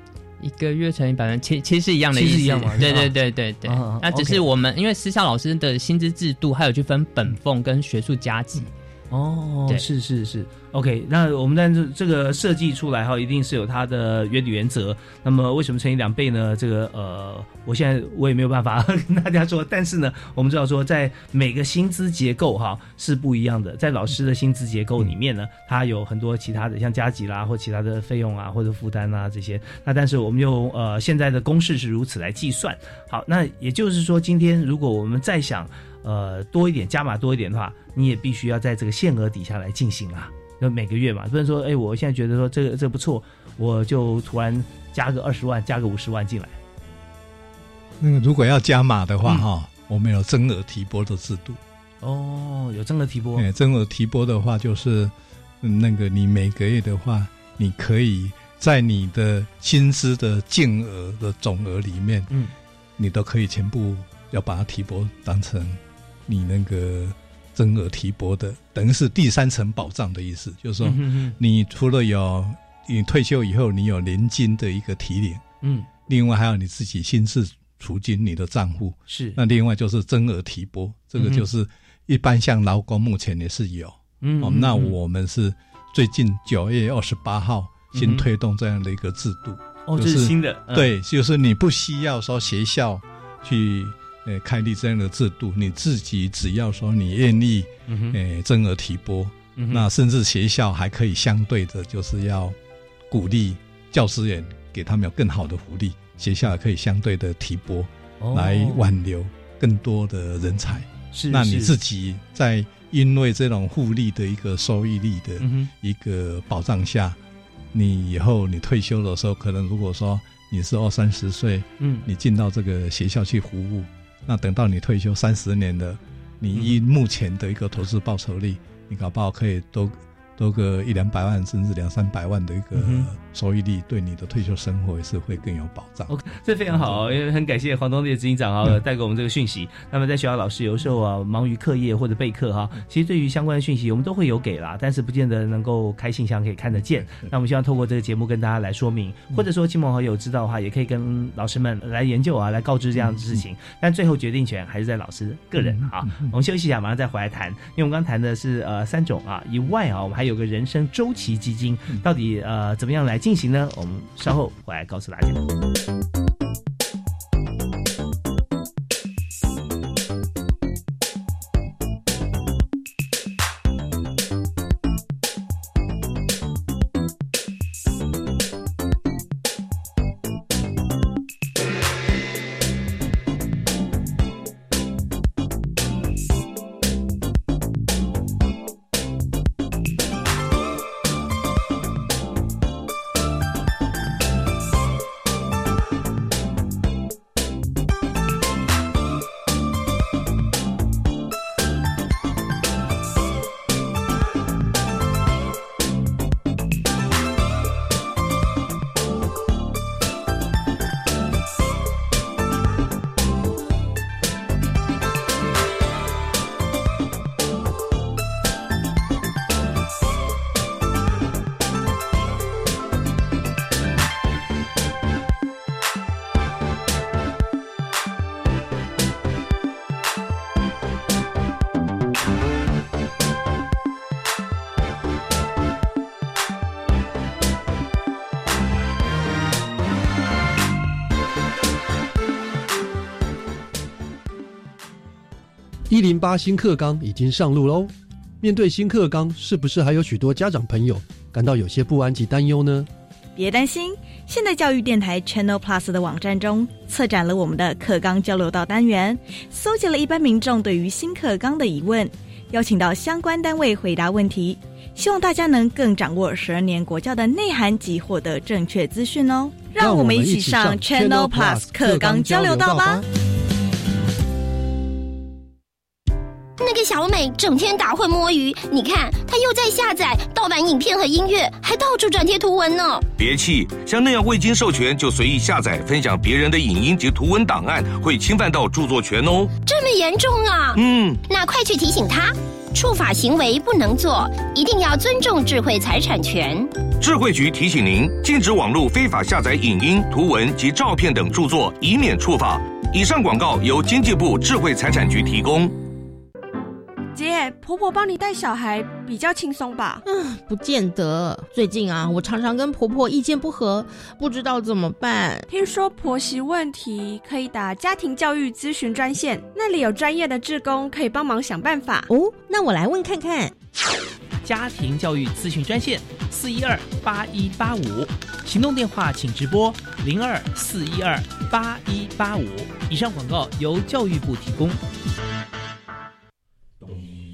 一个月乘以百分，其其实是一样的意思，一样嘛？对对对对对。那只是我们因为私校老师的薪资制度还有去分本俸跟学术加级。哦，是是是，OK。那我们但是这个设计出来哈，一定是有它的原理原则。那么为什么乘以两倍呢？这个呃，我现在我也没有办法 跟大家说。但是呢，我们知道说，在每个薪资结构哈是不一样的。在老师的薪资结构里面呢，它有很多其他的，像加急啦或其他的费用啊或者负担啊这些。那但是我们用呃现在的公式是如此来计算。好，那也就是说，今天如果我们再想。呃，多一点加码多一点的话，你也必须要在这个限额底下来进行啊。那每个月嘛，不能说，哎，我现在觉得说这个这不错，我就突然加个二十万，加个五十万进来。那个如果要加码的话，哈，我们有增额提拨的制度。哦，有增额提拨。哎，增额提拨的话，就是那个你每个月的话，你可以在你的薪资的净额的总额里面，嗯，你都可以全部要把它提拨当成。你那个增额提拨的，等于是第三层保障的意思，就是说，你除了有你退休以后你有年金的一个提领，嗯，另外还有你自己薪资储金你的账户是，那另外就是增额提拨，这个就是一般像劳工目前也是有，嗯，那我们是最近九月二十八号新推动这样的一个制度，哦，这是新的，对，就是你不需要说学校去。呃，开立这样的制度，你自己只要说你愿意，呃，增额提拨，那甚至学校还可以相对的，就是要鼓励教师员给他们有更好的福利，学校也可以相对的提拨，来挽留更多的人才。是，那你自己在因为这种互利的一个收益率的一个保障下，你以后你退休的时候，可能如果说你是二三十岁，嗯，你进到这个学校去服务。那等到你退休三十年的，你以目前的一个投资报酬率，你搞不好可以多。多个一两百万甚至两三百万的一个收益率，对你的退休生活也是会更有保障。OK，这非常好，因为很感谢黄东烈执行长啊带给我们这个讯息。那么在学校老师有时候啊忙于课业或者备课哈，其实对于相关的讯息我们都会有给啦，但是不见得能够开信箱可以看得见。那我们希望透过这个节目跟大家来说明，或者说亲朋好友知道的话，也可以跟老师们来研究啊，来告知这样的事情。但最后决定权还是在老师个人啊。我们休息一下，马上再回来谈。因为我们刚谈的是呃三种啊以外啊，我们还。有个人生周期基金，到底呃怎么样来进行呢？我们稍后回来告诉大家。零八新课纲已经上路喽。面对新课纲，是不是还有许多家长朋友感到有些不安及担忧呢？别担心，现代教育电台 Channel Plus 的网站中，策展了我们的课纲交流道单元，搜集了一般民众对于新课纲的疑问，邀请到相关单位回答问题，希望大家能更掌握十二年国教的内涵及获得正确资讯哦。让我们一起上 Channel Plus 课纲交流道吧。那个小美整天打混摸鱼，你看她又在下载盗版影片和音乐，还到处转贴图文呢。别气，像那样未经授权就随意下载、分享别人的影音及图文档案，会侵犯到著作权哦。这么严重啊？嗯，那快去提醒他，触法行为不能做，一定要尊重智慧财产权。智慧局提醒您，禁止网络非法下载影音、图文及照片等著作，以免触法。以上广告由经济部智慧财产局提供。姐，婆婆帮你带小孩比较轻松吧？嗯，不见得。最近啊，我常常跟婆婆意见不合，不知道怎么办。听说婆媳问题可以打家庭教育咨询专线，那里有专业的志工可以帮忙想办法。哦，那我来问看看。家庭教育咨询专线四一二八一八五，行动电话请直播零二四一二八一八五。以上广告由教育部提供。